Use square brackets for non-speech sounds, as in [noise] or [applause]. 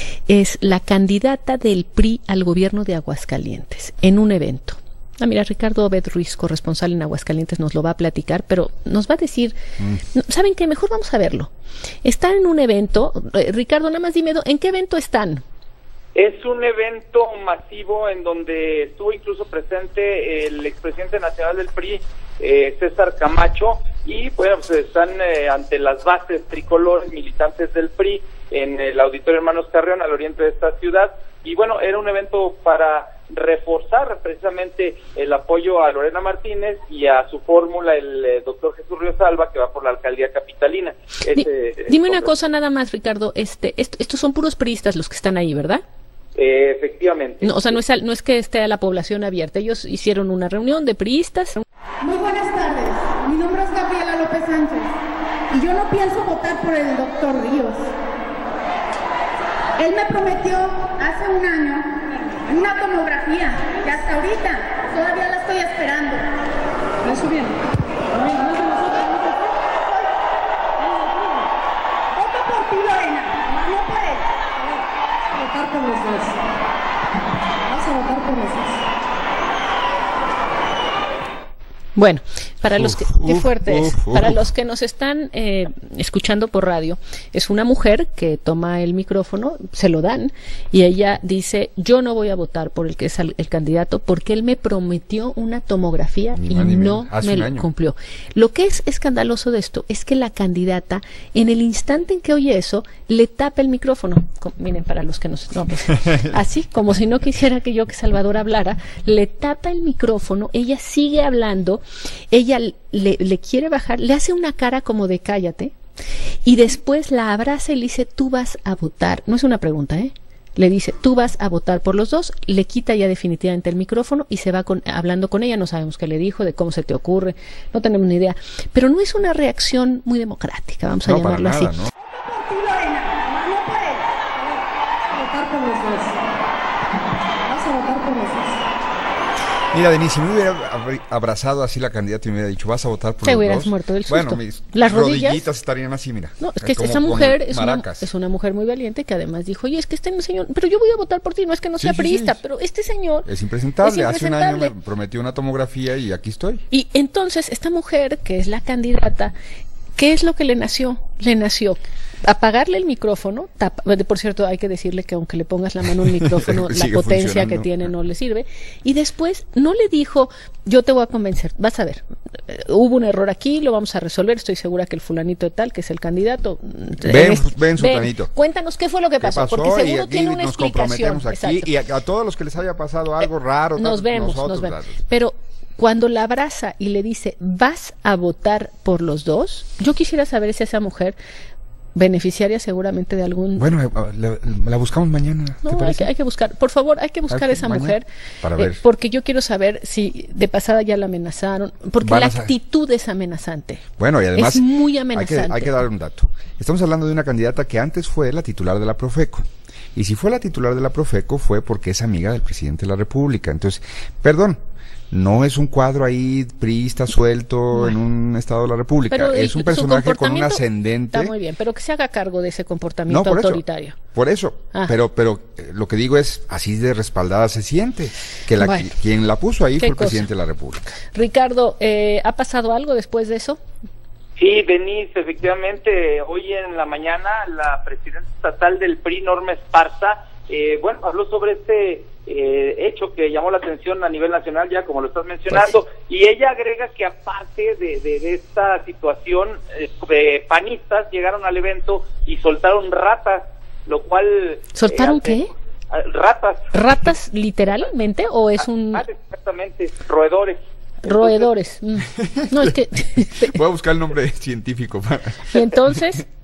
Es la candidata del PRI al gobierno de Aguascalientes en un evento. Ah, mira, Ricardo Obed Ruiz, corresponsal en Aguascalientes, nos lo va a platicar, pero nos va a decir, mm. ¿saben qué? Mejor vamos a verlo. Están en un evento. Eh, Ricardo, nada más dime, ¿en qué evento están? Es un evento masivo en donde estuvo incluso presente el expresidente nacional del PRI, eh, César Camacho, y bueno, pues están eh, ante las bases tricolores militantes del PRI en el Auditorio Hermanos Carreón al oriente de esta ciudad. Y bueno, era un evento para reforzar precisamente el apoyo a Lorena Martínez y a su fórmula el eh, doctor Jesús Río Salva que va por la alcaldía capitalina. dime una cosa nada más, Ricardo, este, estos son puros priistas los que están ahí, ¿verdad? Eh, efectivamente. No, o sea, no es, no es que esté a la población abierta. Ellos hicieron una reunión de priistas. Muy buenas tardes. Mi nombre es Gabriela López Sánchez y yo no pienso votar por el doctor Ríos. Él me prometió hace un año una tomografía que hasta ahorita todavía la estoy esperando. ¿Eso bien? Bueno, para los que, qué fuerte Para los que nos están eh, escuchando por radio, es una mujer que toma el micrófono, se lo dan, y ella dice, yo no voy a votar por el que es el, candidato porque él me prometió una tomografía y no me lo cumplió. Lo que es escandaloso de esto es que la candidata, en el instante en que oye eso, le tapa el micrófono. miren, para los que nos... No, pues, [laughs] así, como si no quisiera que yo, que Salvador hablara, le tapa el micrófono, ella sigue hablando, ella le, quiere bajar, le hace una cara como de cállate y después la abraza y le dice, tú vas a votar. No es una pregunta, ¿eh? Le dice, tú vas a votar por los dos, le quita ya definitivamente el micrófono y se va con, hablando con ella, no sabemos qué le dijo, de cómo se te ocurre, no tenemos ni idea. Pero no es una reacción muy democrática, vamos a llamarlo así. Mira, Denise, si me hubiera abrazado así la candidata y me hubiera dicho, vas a votar por Te hubieras muerto del susto. Bueno, mis Las rodillitas estarían así, mira. No, es que esa mujer es una, es una, mujer muy valiente que además dijo, oye, es que este señor, pero yo voy a votar por ti, no es que no sea priista, pero este señor... Es impresentable. Hace un año me prometió una tomografía y aquí estoy. Y entonces esta mujer, que es la candidata, ¿qué es lo que le nació? Le nació apagarle el micrófono, por cierto, hay que decirle que aunque le pongas la mano al micrófono, [laughs] la potencia que tiene no le sirve. Y después no le dijo, yo te voy a convencer, vas a ver, eh, hubo un error aquí, lo vamos a resolver, estoy segura que el fulanito de tal, que es el candidato. Ven, ven, ven Cuéntanos qué fue lo que pasó, porque seguro tiene una nos comprometemos aquí y a, todos los que les haya pasado algo raro. Nos vemos, nos vemos. Pero cuando la abraza y le dice, vas a votar por los dos, yo quisiera saber si esa mujer beneficiaria seguramente de algún... Bueno, eh, la, buscamos mañana. No, hay que, hay que, buscar, por favor, hay que buscar a esa mujer, para eh, ver. porque yo quiero saber si de pasada ya la amenazaron, porque la actitud es amenazante. Bueno, y además... Es muy amenazante. Hay que, hay que dar un dato. Estamos hablando de una candidata que antes fue la titular de la Profeco. Y si fue la titular de la Profeco fue porque es amiga del presidente de la República. Entonces, perdón, no es un cuadro ahí priista suelto en un estado de la República, es un personaje con un ascendente. Está muy bien, pero que se haga cargo de ese comportamiento autoritario. por eso, ah. pero pero eh, lo que digo es así de respaldada se siente que la, quien la puso ahí fue el presidente de la República. Ricardo, eh, ¿ha pasado algo después de eso? Sí, Denise, efectivamente, hoy en la mañana la presidenta estatal del PRI, Norma Esparza, eh, bueno, habló sobre este eh, hecho que llamó la atención a nivel nacional, ya como lo estás mencionando, pues y ella agrega que aparte de, esta situación, eh, panistas llegaron al evento y soltaron ratas, lo cual... ¿Soltaron eh, qué? Ratas. ¿Ratas literalmente o es un...? Exactamente, roedores. Roedores. Mm. No, es que... [laughs] Voy a buscar el nombre científico. ¿Y entonces? [laughs]